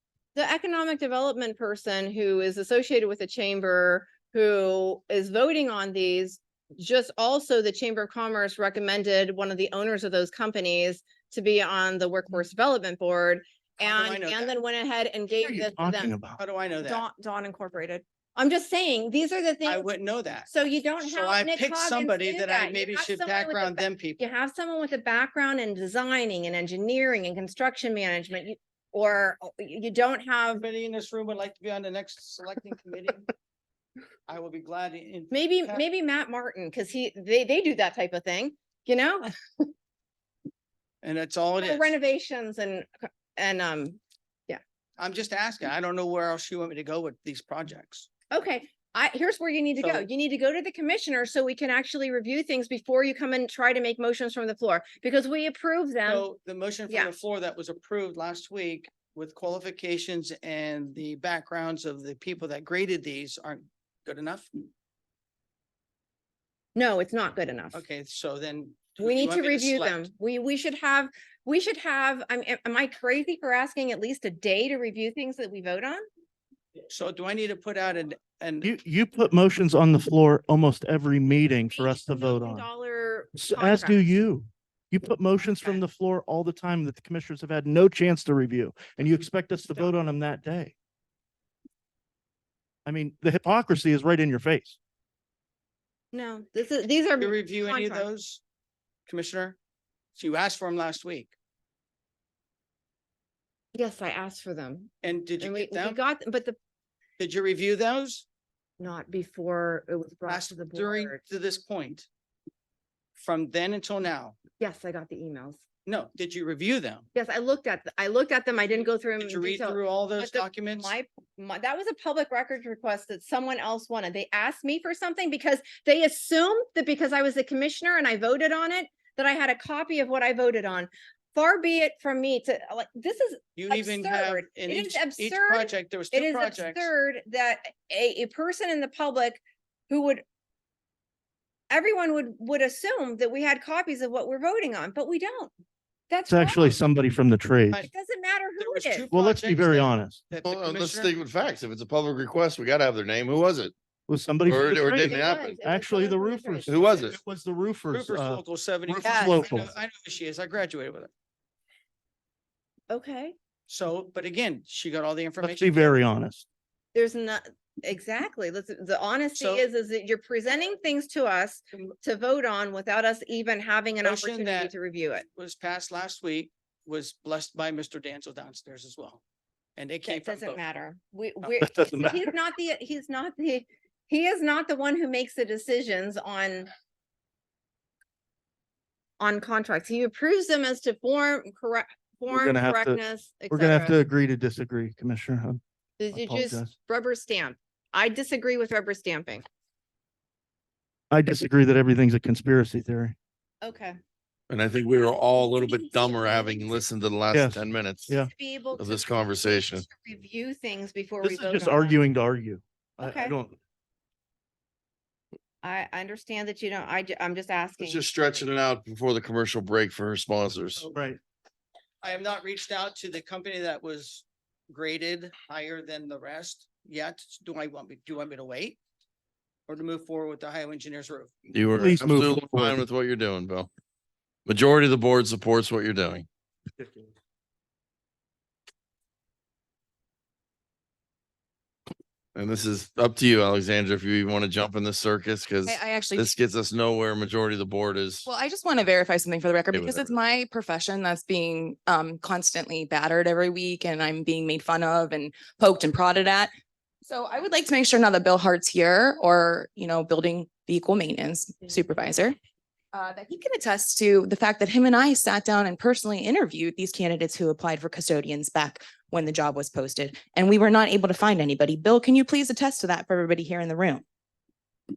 the economic development person who is associated with the chamber, who is voting on these, just also the Chamber of Commerce recommended one of the owners of those companies to be on the Workforce Development Board. How do Mm-hmm. Oh, I And, know and that? then went ahead and What gave are you this to talking them. about? How do I know that? Dawn, Dawn Incorporated. I'm just saying, these are the I things, wouldn't know that. so you don't have. So I Nick picked Coggins somebody do that I You maybe have should someone with a background ba- them people. You have someone with a background in designing and engineering and construction management, you- or uh, you you don't have Everybody in this room would like to be on the next selecting committee? I will be glad to. in- Maybe, Yeah. maybe Matt Martin, because he, they, they do that type of thing, you know? And that's all it Little is. Renovations and, and, um, I'm just asking. I don't know where else you want me to go with these projects. okay, I, here's where you need to go. So- You need to go to the commissioner so we can actually review things before you come and try to make motions from the floor, because we approve them. So the motion yeah. from the floor that was approved last week with qualifications and the backgrounds of the people that graded these aren't good enough? No, it's not good enough. Okay, so then. who We do you need want to me review select? them. We, we should have, we should have, I'm, am- am I crazy for asking at least a day to review things that we vote on? So do I need to put out an, an You, you put motions on the floor almost every meeting for us to vote on, Dollar. S- as do contracts. you. You put motions from the floor all the time that the commissioners have had no chance to review, and you expect us to vote on them that day. I mean, the hypocrisy is right in your face. No, this is, these are. You review any of contract. those, Commissioner? So you asked for them last week, Yes, I asked for them. and did you And we, get we them? got, them, but the, Did you review those not before it was brought last, to the during, board. to this point? From then until now? Yes, I got the emails. No, did you review them? Yes, I looked at, th- I looked at them. I didn't go through them Did you in read detail. through all those the- documents? My, my, that was a public records request that someone else wanted. They asked me for something because they assumed that because I was the commissioner and I voted on it, that I had a copy of what I voted on. Far be it from me to, like, this is You even have, absurd. in It is each, each absurd. project, there was It two is projects. absurd that a, a person in the public who would everyone would, would assume that we had copies of what we're voting on, but we don't. That's It's actually wrong. somebody from the trades. I- It doesn't matter There who was it two is. Well, let's be projects very that- honest. that the Well, uh, let's commissioner- stick with facts. If it's a public request, we gotta have their name. Who was it? Was somebody? Or- from the or trades. didn't It happen. was- it was Actually, the someone from roofers. Who was it? It was the roofers. Rupert uh, Local seventy. Rupert's I know- local. I know who she is. I graduated with her. Okay, So, but again, she got all the information. Let's be very honest. there's not, exactly. Let's, the honesty So- is, is that you're presenting things to us Mm. to vote on without us even having an Motion opportunity that- to review it. was passed last week was blessed by Mr. Danzel downstairs as well. And it came That from doesn't both. Oh. matter. We, No, we're, That doesn't So matter. He's not the, he's not the, he is not the one who makes the decisions on on contracts. He approves them as to form, correct, form, gonna have to- correctness, et We're gonna have to cetera. agree to disagree, Commissioner. Hub. Did I you just apologize. rubber stamp? I disagree with rubber stamping. I disagree that everything's a conspiracy theory. Okay. And I think we were all a little bit dumber having listened to the last Yes. ten minutes. Yeah. To be able Of to. this conversation. to Review things before we This is vote just on them. arguing to argue. I, Okay. I don't, I, I understand that you don't, I, ju- I'm just asking. Let's just stretching it out before the commercial break for her sponsors. right. I have not reached out to the company that was graded higher than the rest yet. Do I want me, do you want me to wait? Or to move forward with the highway engineer's roof? You were Please move absolutely forward. fine with what you're doing, Bill. Majority of the board supports what you're doing. And this is up to you, Alexandra, if you even want to jump in this circus, because I, I actually, this gets us nowhere. Majority of the board is. well, I just want to verify something for the record Okay, because it's whatever. my profession that's being um constantly battered every week and I'm being made fun of and poked and prodded at. So I would like to make sure now that Bill Hart's here or, you know, building vehicle maintenance supervisor. Uh, that he can attest to the fact that him and I sat down and personally interviewed these candidates who applied for custodians back when the job was posted. And we were not able to find anybody. Bill, can you please attest to that for everybody here in the room?